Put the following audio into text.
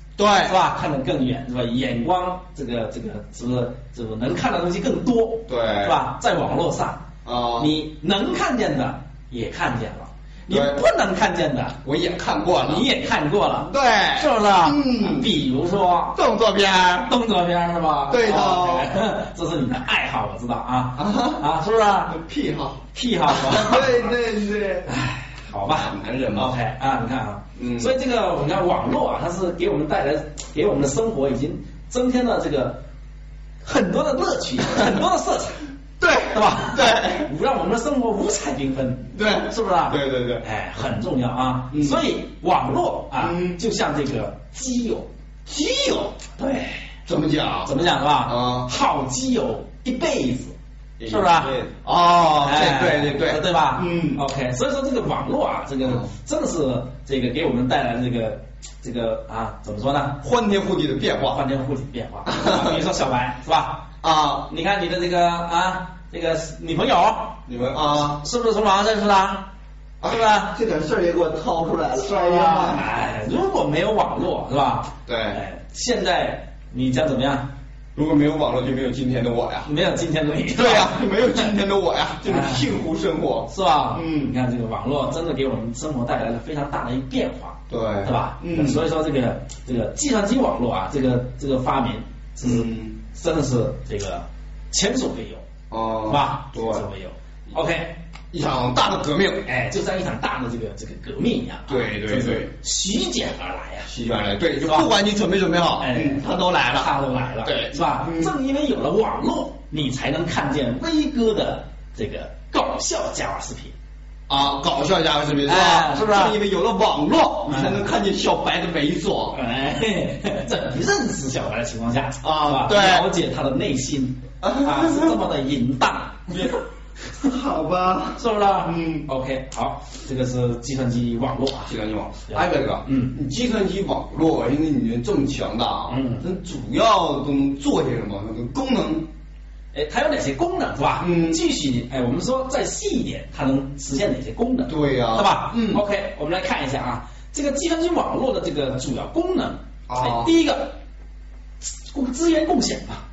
对，是吧？看得更远，是吧？眼光这个这个是不是是不是能看到东西更多？对是吧？在网络上，啊你能看见的也看见了，你对不能看见的我也看过了，你也看过了，对，是不是？嗯，比如说动作片儿动作片是吧？对的哦 这是你的爱好，我知道啊啊，是不是？ 癖好，癖好嘛啊 对对对，唉，好吧，男人嘛 OK 啊，你看啊，嗯所以这个我们看网络啊，它是给我们带来，给我们的生活已经增添了这个很多的乐趣，很多的色彩，对，对吧？对，，让我们的生活五彩缤纷，对是不是啊？对对对哎，很重要啊。嗯所以网络啊，嗯就像这个基友，基友对，哎怎么讲？怎么讲是吧？啊好基友一辈子，是不是啊？哦，哎对对对哎对，对吧？嗯， ，OK。所以说这个网络啊，这个嗯真的是这个给我们带来的这个这个啊，怎么说呢？欢天护地的变化换天护理变 化，比如说小白是吧？啊，你看你的这个啊，这个女朋友你们啊，是不是从网上认识的？是吧？这点事儿也给我掏出来了，是吧？哎，如果没有网络是吧？对哎，现在你将怎么样？如果没有网络，就没有今天的我呀。没有今天的你， 对呀、 哎没有今天的我 呀，这种幸福生活。是吧？嗯你看这个网络真的给我们生活带来了非常大的一个变化，对对吧？嗯所以说这个这个计算机网络啊，这个这个发明，这是、嗯真的是这个前所未有，哦是吧？对前，所未有。OK，一场大的革命，哎，就像一场大的这个这个革命一样、啊，对对真是对席卷而来呀、席卷来，对，是就吧不管你准没准备好，哎嗯，他都来了，他都来了，对，是吧？嗯正因为有了网络，你才能看见威哥的这个搞笑加瓦视频。啊，搞笑家伙视频是吧？哎是不是因为有了网络，你哎才能看见小白的猥琐。哎， 在不认识小白的情况下啊是吧对了解他的内 心啊，是这么的淫荡， 好吧，是不是啊？嗯，OK，好，这个是计算机网络啊计，算机网，哎，哥哥，嗯你计算机网络现在你们这么强大啊，嗯那主要都能做些什么？那个功能哎，它有哪些功能是吧？嗯继续你，哎，我们说再细一点，它能实现哪些功能？对呀是吧？嗯，OK，我们来看一下啊，这个计算机网络的这个主要功能，哦哎，第一个，共资源共享嘛。